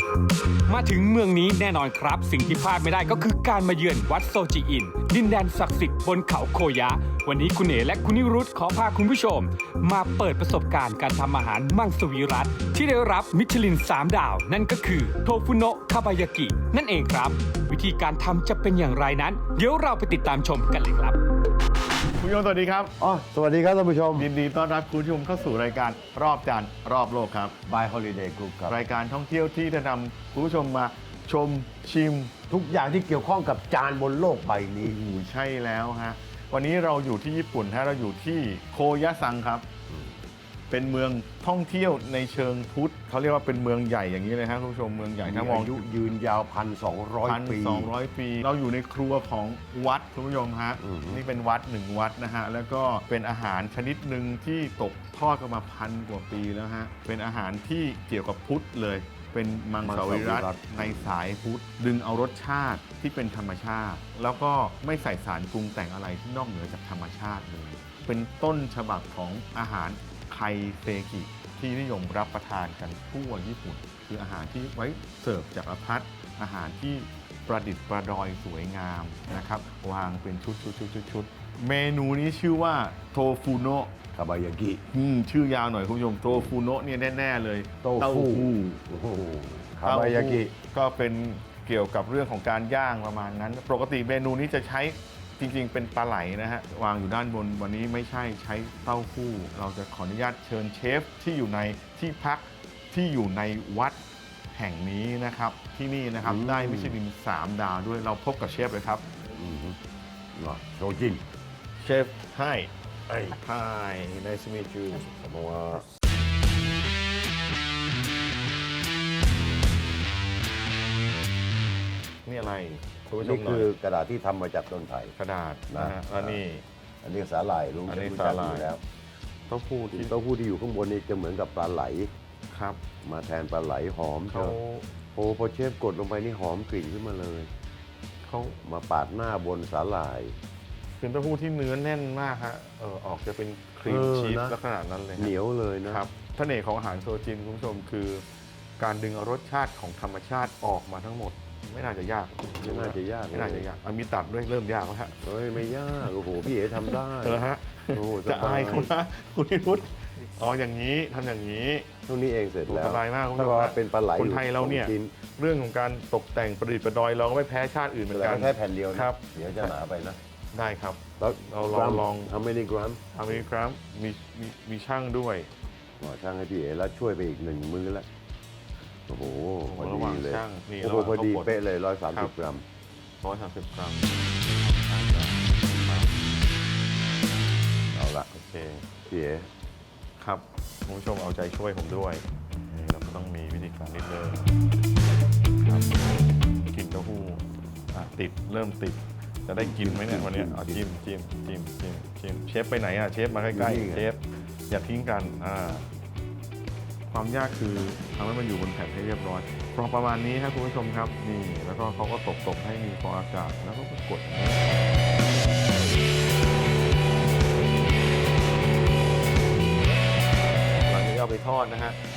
มาถึงเมืองนี้แน่นอนครับ สิ่งที่พลาดไม่ได้ก็คือการมาเยือนวัดโซจิอิน ดินแดนศักดิ์สิทธิ์บนเขาโคยะ วันนี้คุณเอและคุณนิรุธขอพาคุณผู้ชม มาเปิดประสบการณ์การทำอาหารมังสวิรัตที่ได้รับมิชลิน 3 ดาว นั่นก็คือโทฟุโนะคาบายากิ นั่นเองครับ วิธีการทำจะเป็นอย่างไรนั้น เดี๋ยวเราไปติดตามชมกันเลยครับ ผู้ชมสวัสดีครับ อ๋อ สวัสดีครับท่านผู้ชม ยินดีต้อนรับคุณผู้ชมเข้าสู่รายการรอบจานรอบโลกครับบายฮอลิเดย์กรุ๊ปครับ รายการท่องเที่ยวที่จะนำคุณผู้ชมมาชมชิมทุกอย่างที่เกี่ยวข้องกับจานบนโลกใบนี้ โอ้โหใช่แล้วฮะ วันนี้เราอยู่ที่ญี่ปุ่นฮะ เราอยู่ที่โคยะซังครับ เป็นเมืองท่องเที่ยวในเชิงพุทธเขาเรียกว่าเป็นเมืองใหญ่อย่างนี้เลยฮะคุณผู้ชมเมืองใหญ่มีถ้ามองอายุยืนยาวพันสองร้อยพันปีสองร้อยปี เราอยู่ในครัวของวัดคุณผู้ชมฮะอือฮึนี่เป็นวัดหนึ่งวัดนะฮะแล้วก็เป็นอาหารชนิดหนึ่งที่ตกทอดกันมาพันกว่าปีแล้วฮะเป็นอาหารที่เกี่ยวกับพุทธเลยเป็นมังสวิรัตในสายพุทธดึงเอารสชาติที่เป็นธรรมชาติ แล้วก็ไม่ใส่สารปรุงแต่งอะไรที่นอกเหนือจากธรรมชาติเลย เป็นต้นฉบับของอาหาร ไคเซกิที่นิยมรับประทานกันทั่วญี่ปุ่น คืออาหารที่ไว้เสิร์ฟจากรพัดอาหารที่ประดิษฐ์ประดอยสวยงามนะครับ วางเป็นชุดชุดชุดชุดชุดเมนูนี้ชื่อว่าโทฟูโนะคาบายากิอืมชื่อยาวหน่อยคุณผู้ชมโทฟูโนะเนี่ยแน่ ๆ เลยโต้ฟู่หู้โอ้โหคาบายากิเต้าหู้ก็เป็นเกี่ยวกับเรื่องของการย่างประมาณนั้น ปกติเมนูนี้จะใช้ จริงๆ เป็นปลาไหลนะฮะ วางอยู่ด้านบนวันนี้ไม่ใช่ใช้เต้าหู้ เราจะขออนุญาตเชิญเชฟที่อยู่ในที่พักที่อยู่ในวัดแห่งนี้นะครับ ที่นี่นะครับ อืม ได้มิชลิน3ดาวด้วยเราพบกับเชฟเลยครับ อืมน่ะโชจินเชฟไฮไอ้ ไฮ nice to meet you ผมว่านี่อะไร คุณผู้ชมนี่หน่คืออยกระดาษที่ทำมาจากต้นไผ่ กระดาษนะฮะนะแล้วนี่ อันนี้สาหร่ายรู้อันนี้รู้จักสาหร่าย อยู่แล้วเต้าหู้ที่เต้าหู้ที่อยู่ข้างบนนี่จะเหมือนกับปลาไหล ครับมาแทนปลาไหลหอมเขาเชียวโอ้พอเชฟกดลงไปนี่หอมกลิ่นขึ้นมาเลย เขามาปาดหน้าบนสาหร่าย เป็นเต้าหู้ที่เนื้อแน่นมากฮะเออออกจะเป็นครีมเออชีสนะ ลักษณะนั้นเลยฮะ เหนียวเลยนะ ครับท่านเอกของอาหารโซจินคุณผู้ชมคือ การดึงเอารสชาติของธรรมชาติออกมาทั้งหมด ไม่น่าจะยากไม่น่าจะยากไม่น่าจะยากอะมีตัดด้วยเริ่มยากแล้วฮะเฮ้ยไม่ยากโอ้โหพี่เอ๋ทำได้เออฮะโอ้จะอายเขานะคุณนิรุตอ๋ออย่างนี้ทำอย่างนี้ตรงนี้เองเสร็จแล้วสบายมากคุณผู้ถ้าชมว่าฮะเป็นปลาไหลคนไทยเราเนี่ย สองชิ้เรื่องของการตกแต่งประดิษฐ์ประดอยเราก็ไม่แพ้ชาติอื่นเหมือนแต่กันก็แค่แผ่นเดียวนะครับ เดี๋ยวจะหนาไปนะได้ครับ แล้วเราลองลอง ทำไม่ได้กรัมทำนี้ครับมีมีมีช่างด้วย หมอช่างให้พี่เอ๋แล้วช่วยไปอีกหนึ่งมือแล้วโอ้โหพอระหว่างดี เลยช่างนี่โอ้โหระหว่างพอดีข้าวบดเป๊ะเลยร้อยสามครัสิบบกรัมร้อยสามสิบกรัมเอาละโอเคพี่เอ๋ครับคุณผู้ชมเอาใจช่วยผมด้วยนี่เราก็ต้องมีวิธีการนิดนึงครับกลินเต้าหู้อะติดเริ่มติดจะได้กินไหมเนี่ยวันเนี้ยเอาจิ้มจิ้มจิ้มจิ้มจิ้มเชฟไปไหนอะเชฟมาใกล้ๆเชฟอย่าทิ้งกันอ่า ความยากคือทำให้มันอยู่บนแผ่นให้เรียบร้อยพอประมาณนี้ครับคุณผู้ชมครับนี่แล้วก็เขาก็ตบตบๆให้มีฟองอากาศแล้วก็กดหลังจากที่เอาไปทอดนะฮะ